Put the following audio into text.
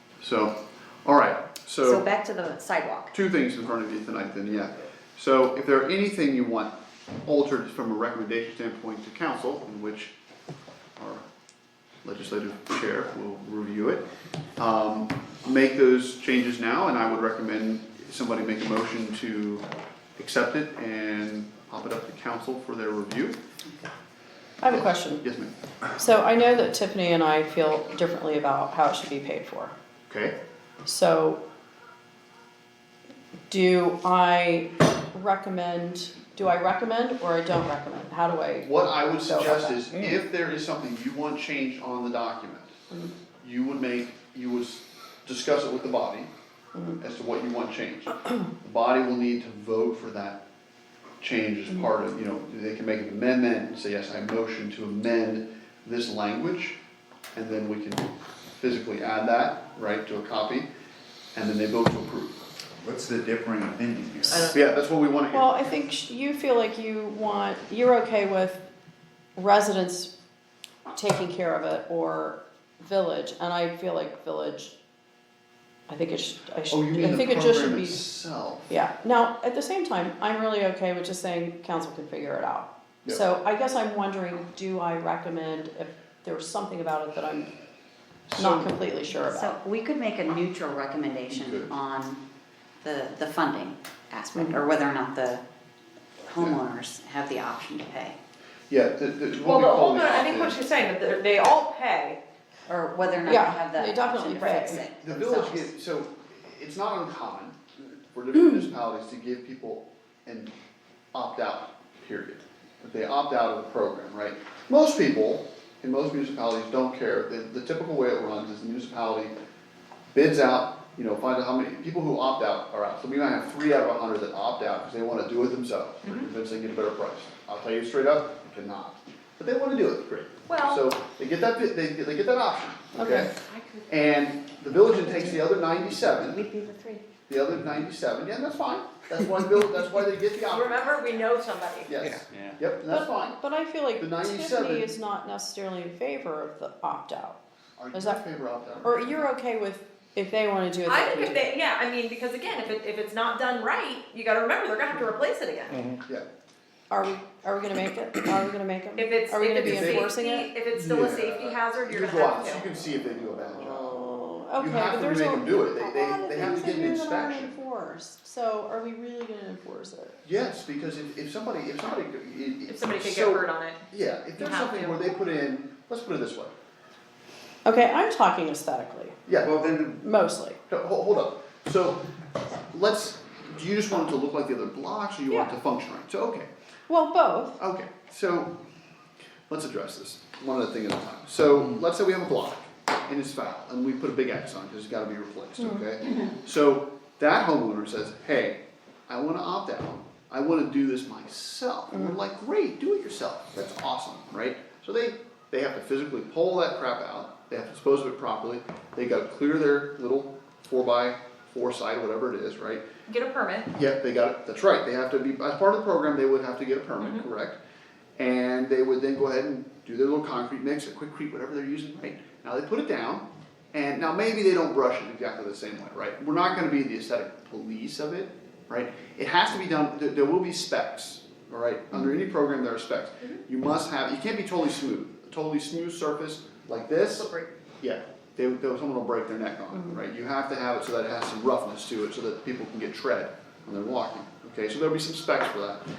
So, alright, So back to the sidewalk. two things in front of you tonight then, yeah. So if there are anything you want altered from a recommendation standpoint to council, in which our legislative chair will review it, um, make those changes now, and I would recommend somebody make a motion to accept it and pop it up to council for their review. I have a question. Yes, ma'am. So I know that Tiffany and I feel differently about how it should be paid for. Okay, So do I recommend, do I recommend or I don't recommend? How do I? what I would go about suggest that? is if there is something you want changed on the document, you would make, you would s- discuss it with the body as to what you want changed. The body will need to vote for that change as part of, you know, they can make an amendment and say, yes, I motion to amend this language. And then we can physically add that, right, to a copy, and then they vote to approve. What's the differing opinion here? I don't- Yeah, that's what we wanna hear. Well, I think sh- you feel like you want, you're okay with residents taking care of it or village, and I feel like village, I think it should, I should, Oh, you mean I the think it just should program be. itself? Yeah, now, at the same time, I'm really okay with just saying council can figure it out. Yeah. So I guess I'm wondering, do I recommend if there was something about it that I'm So- not completely sure So about? we could make a neutral recommendation Good. on the, the funding Mm-hmm. aspect, or whether or not the homeowners have the option to pay. Yeah, the, the, what Well, we the call the. homeowner, I think what she's saying, that they're- they all pay, Or whether or not they Yeah, have they the option definitely to fix pay. it The village themselves. gives, so it's not uncommon for different municipalities to give people an opt-out period. That they opt out of the program, right? Most people in most municipalities don't care. The, the typical way it runs is the municipality bids out, you know, find out how many, people who opt out are out. So we might have three out of a hundred that opt out because they wanna do it themselves. They're convinced they can get a better price. I'll tell you straight up, you cannot. But they wanna do it, great. Well- So they get that, bid- they, they get that option, okay? Okay. And the village then takes the other ninety-seven, We'd be the three. the other ninety-seven, yeah, that's fine, that's why the bill, that's why they get the option, remember, we know somebody. yes, Yeah. yep, and that's fine. But I feel like The 97 Tiffany is not necessarily in favor of the opt-out, Are you Is in that- favor of that? or you're okay with if they wanna do it. I they think if can do it. they, yeah, I mean, because again, if it, if it's not done right, you gotta remember, they're gonna have to replace it again. Yeah, Are we, are we gonna make it? Are we gonna make it? If it's, Are we if gonna be it's enforcing safety, if it? it's still a Yeah. safety hazard, you're there's gonna have lots, to. you can see if they do a bad job, Oh, You okay, have but to there's make a- 'em do it. They- a they- lot of they have to things in get an here that aren't inspection. enforced. So are we really gonna enforce it? yes, because if, if somebody, if somebody, it, If somebody could get so- hurt on it. Yeah, if there's have something to. where they put in, let's put it this way, Okay, I'm talking aesthetically, yeah, Well, then, mostly. no, hold, hold up, so, let's, do you just want it to look like the other blocks, or you want it Yeah. to function right, so, okay. Well, both. Okay, so let's address this one other thing at a time. So let's say we have a block and it's foul and we put a big X on it because it's got to be replaced, okay? So that homeowner says, hey, I want to opt out. I want to do this myself. And we're like, great, do it yourself. That's awesome, right? So they, they have to physically pull that crap out. They have to dispose of it properly. They got to clear their little four by four side, whatever it is, right? Get a permit. Yep, they got it, that's right, they have to be, as part of the program, they would have to get a permit, correct? And they would then go ahead and do their little concrete mix, or quickcrete, whatever they're using, right? Now they put it down, and now maybe they don't brush it exactly the same way, right? We're not gonna be the aesthetic police of it, right? It has to be done, there, there will be specs, all right? Under any program, there are specs. You must have, you can't be totally smooth, a totally smooth surface like this. Slippery. Yeah, they, they, someone will break their neck on it, right? You have to have it so that it has some roughness to it, so that people can get tread when they're walking. Okay, so there'll be some specs for that.